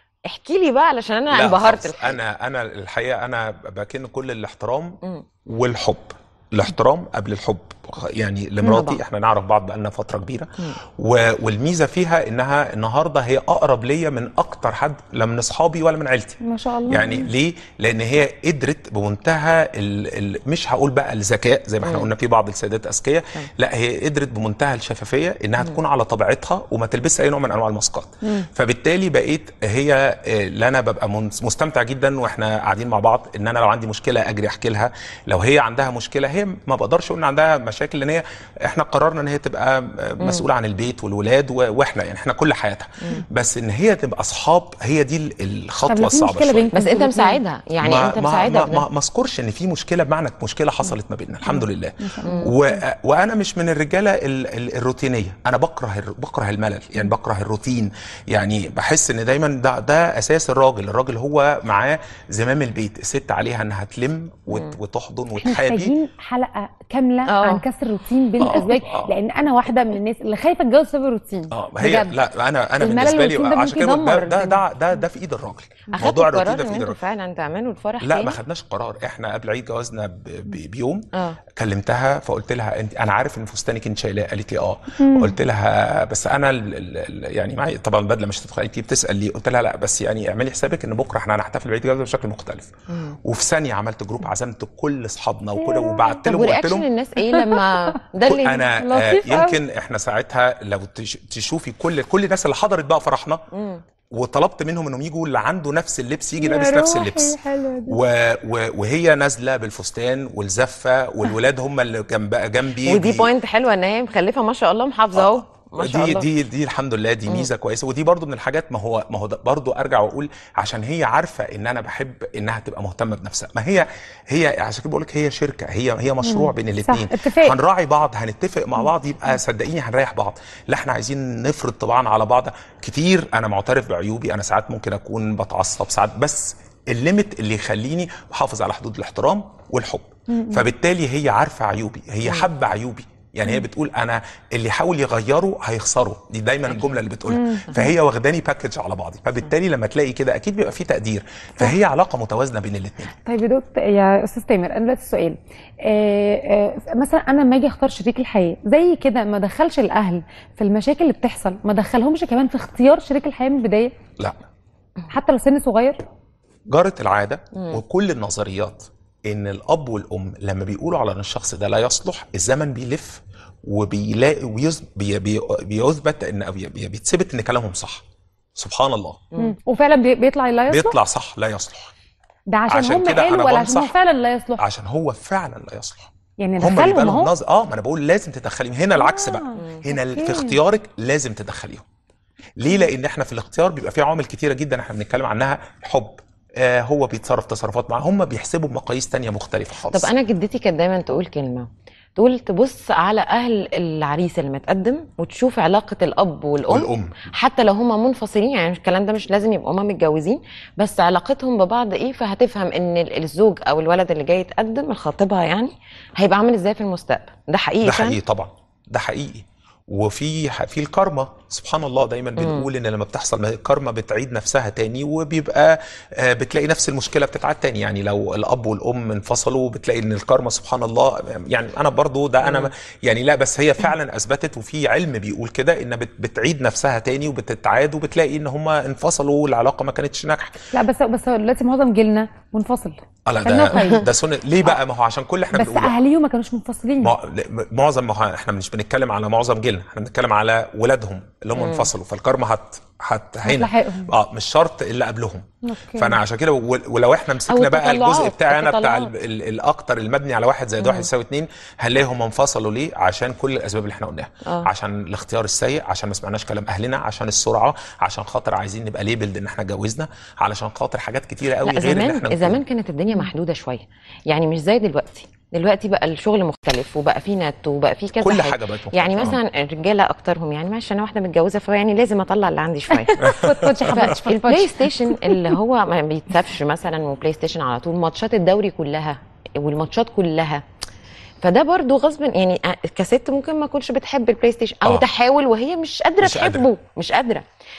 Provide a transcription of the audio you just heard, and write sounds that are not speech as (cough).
احكي لي بقى علشان أنا انبهرت. الحقيقة. أنا أنا الحقيقة أنا بكن كل الاحترام مم. والحب الاحترام قبل الحب يعني. لمراتي إحنا نعرف بعض بقالنا فترة كبيرة. و- والميزة فيها إنها النهارده هي أقرب ليا من أكتر حد لا من أصحابي ولا من عيلتي. ما شاء الله. يعني ليه؟ لأن هي قدرت بمنتهى ال ال مش هقول بقى الذكاء زي ما إحنا قلنا في بعض السيدات أذكياء لا هي قدرت بمنتهى الشفافية إنها تكون على طبيعتها وما تلبسش أي نوع من أنواع الماسكات. فبالتالي بقيت هي آه، اللي أنا ببقى مستمتع جدا وإحنا قاعدين مع بعض إن أنا لو عندي مشكلة أجري أحكي لها. لو هي عندها مشكلة هي ما بقدرش أقول إن عندها مشاكل لأن هي إحنا قررنا إن هي تبقى مسؤولة عن البيت والولاد وإحنا يعني إحنا كل حياتها. بس إن هي تبقى أصحاب هي دي الخطوة الصعبة بينكم؟ بس أنت؟ مساعدها. يعني ما أنت مساعدها ما, ما, أذكرش إن في مشكلة بمعنى مشكلة حصلت ما بيننا الحمد لله. و وأنا مش من الرجالة ال ال الروتينية. أنا بكره بكره الملل يعني بكره الروتين. يعني بحس إن دايما ده ده أساس الراجل. الراجل هو معاه زمام البيت. الست عليها إنها تلم وت وتحضن إحنا وتحابي محتاجين حلقة كاملة آه. عن كسر الروتين بين آه. الازواج آه. لأن أنا واحدة من الناس اللي خايفة أتجوز بسبب الروتين. آه ما هي بجد. لا أنا أنا بالنسبة لي عشان كده ده ده. ده ده ده في إيد الراجل. موضوع الروتين ده في إيد الراجل. فعلا تعملوا الفرح لا؟ ما خدناش قرار. إحنا قبل عيد جوازنا ب- ب- بيوم آه. كلمتها فقلت لها أنت أنا عارف إن فستانك أنت شايلاه. قالت لي آه. قلت لها بس أنا ال ال ال يعني معي طبعا البدله مش هتدخل. أنت بتسأل لي قلت لها لا بس يعني اعملي حسابك إن بكرة إحنا هنحتفل بعيد جوازنا بشكل مختلف. وفي ثانية عملت جروب عزمت كل أصحابنا وكل وبعت لهم وقلت لهم الناس إيه لما ده اللي أنا آه لطيف أوي. يمكن إحنا ساعتها لو تش- تشوفي كل كل الناس اللي حضرت بقى فرحنا وطلبت منهم إنهم يجوا اللي عنده نفس اللبس يجي لابس نفس اللبس. و... و... وهي نازلة بالفستان والزفة والولاد هم اللي جنب جنبي ودي بي- بوينت حلوة إن هي مخلفة ما شاء الله محافظة أهو ما شاء دي الله. دي دي الحمد لله دي ميزة كويسة. ودي برضو من الحاجات ما هو ما هو برضو أرجع وأقول عشان هي عارفة إن أنا بحب إنها تبقى مهتمة بنفسها. ما هي هي عشان كده بقول لك هي شركة هي هي مشروع بين الاثنين. هنراعي بعض هنتفق مع بعض يبقى صدقيني هنريح بعض. لا إحنا عايزين نفرض طبعا على بعض. كتير أنا معترف بعيوبي أنا ساعات ممكن أكون بتعصب ساعات بس الليمت اللي يخليني بحافظ على حدود الاحترام والحب. فبالتالي هي عارفة عيوبي هي حابة عيوبي. يعني هي بتقول أنا اللي يحاول يغيره هيخسره. دي دايما الجملة اللي بتقولها. فهي واخداني باكج على بعضي. فبالتالي لما تلاقي كده أكيد بيبقى في تقدير. فهي علاقة متوازنة بين الاثنين طيب يا دكتور يا أستاذ تامر أنا دلوقتي السؤال آه آه مثلا أنا لما أجي أختار شريك الحياة زي كده ما ادخلش الأهل في المشاكل اللي بتحصل ما ادخلهمش كمان في اختيار شريك الحياة من البداية؟ لا. حتى لو سن صغير؟ جرت العادة وكل النظريات إن الأب والأم لما بيقولوا على إن الشخص ده لا يصلح الزمن بيلف وبيلاقي ويز- بي- بي- بيثبت إن بيتثبت إن كلامهم صح. سبحان الله. مم. وفعلا بي- بيطلع لا يصلح؟ بيطلع صح لا يصلح. ده عشان, عشان هم كده قالوا ولا عشان هو. فعلا لا يصلح؟ عشان هو فعلا لا يصلح. يعني هم بيبقى ندخلهم لهم اهو نظر آه ما أنا بقول لازم تدخليهم. هنا العكس بقى. آه، هنا ال- في. اختيارك لازم تدخليهم. ليه؟ لأن إحنا في الاختيار بيبقى في عوامل كتيرة جدا إحنا بنتكلم عنها حب. آه هو بيتصرف تصرفات معاه. هم بيحسبوا بمقاييس تانية مختلفة خالص. طب أنا جدتي كانت دايما تقول كلمة تقول تبص على أهل العريس اللي متقدم وتشوف علاقة الأب والأم, والأم. حتى لو هما منفصلين يعني الكلام ده مش لازم يبقوا هما متجوزين بس علاقتهم ببعض إيه؟ فهتفهم ال- الزوج أو الولد اللي جاي يتقدم الخاطبها يعني هيبقى عامل إزاي في المستقبل. ده حقيقي ده؟ حقيقي طبعا. ده حقيقي. وفي في الكارما. سبحان الله دايما بنقول إن لما بتحصل الكارما بتعيد نفسها تاني وبيبقى آه، بتلاقي نفس المشكلة بتتعاد تاني. يعني لو الأب والأم انفصلوا بتلاقي إن الكارما سبحان الله يعني أنا برضو ده أنا يعني لا بس هي فعلا أثبتت وفي علم بيقول كده إن بت- بتعيد نفسها تاني وبتتعاد وبتلاقي إن هم انفصلوا والعلاقة ما كانتش ناجحة. لا بس بس دلوقتي معظم جيلنا منفصل. آه، لا ده نقي. (laughs) ده سنة. ليه بقى؟ ما هو عشان كل إحنا بس بنقوله أهاليهم ما كانوش منفصلين. مع- معظم ما هو إحنا مش بنتكلم على معظم جيلنا إحنا بنتكلم على ولادهم. اللي هم انفصلوا فالكارما هت هت هنا. آه مش شرط اللي قبلهم. أوكي. فأنا عشان كده ول- ولو إحنا مسكنا بقى الجزء بتاعي أنا بتاع الأكتر المبني على واحد زائد واحد يساوي اتنين هنلاقي هم انفصلوا ليه؟ عشان كل الأسباب اللي إحنا قلناها. آه. عشان الاختيار السيء عشان ما سمعناش كلام أهلنا عشان السرعة عشان خاطر عايزين نبقى ليبلد إن إحنا اتجوزنا علشان خاطر حاجات كتيرة قوي غير إن زمان إحنا زمان كانت الدنيا محدودة شوية. يعني مش زي دلوقتي. دلوقتي بقى الشغل مختلف وبقى في نت وبقى في كذا كل حاجة, حاجة بقت مختلفة، يعني آه. مثلا الرجالة أكترهم يعني معلش أنا واحدة متجوزة فيعني لازم أطلع اللي عندي شوية (laughs) (laughs) البلاي ستيشن اللي هو ما بيتسابش مثلا وبلاي ستيشن على طول ماتشات الدوري كلها والماتشات كلها فده برضو غصب يعني كست ممكن ما تكونش بتحب البلاي ستيشن أو آه. تحاول وهي مش قادرة مش قادرة. تحبه مش قادرة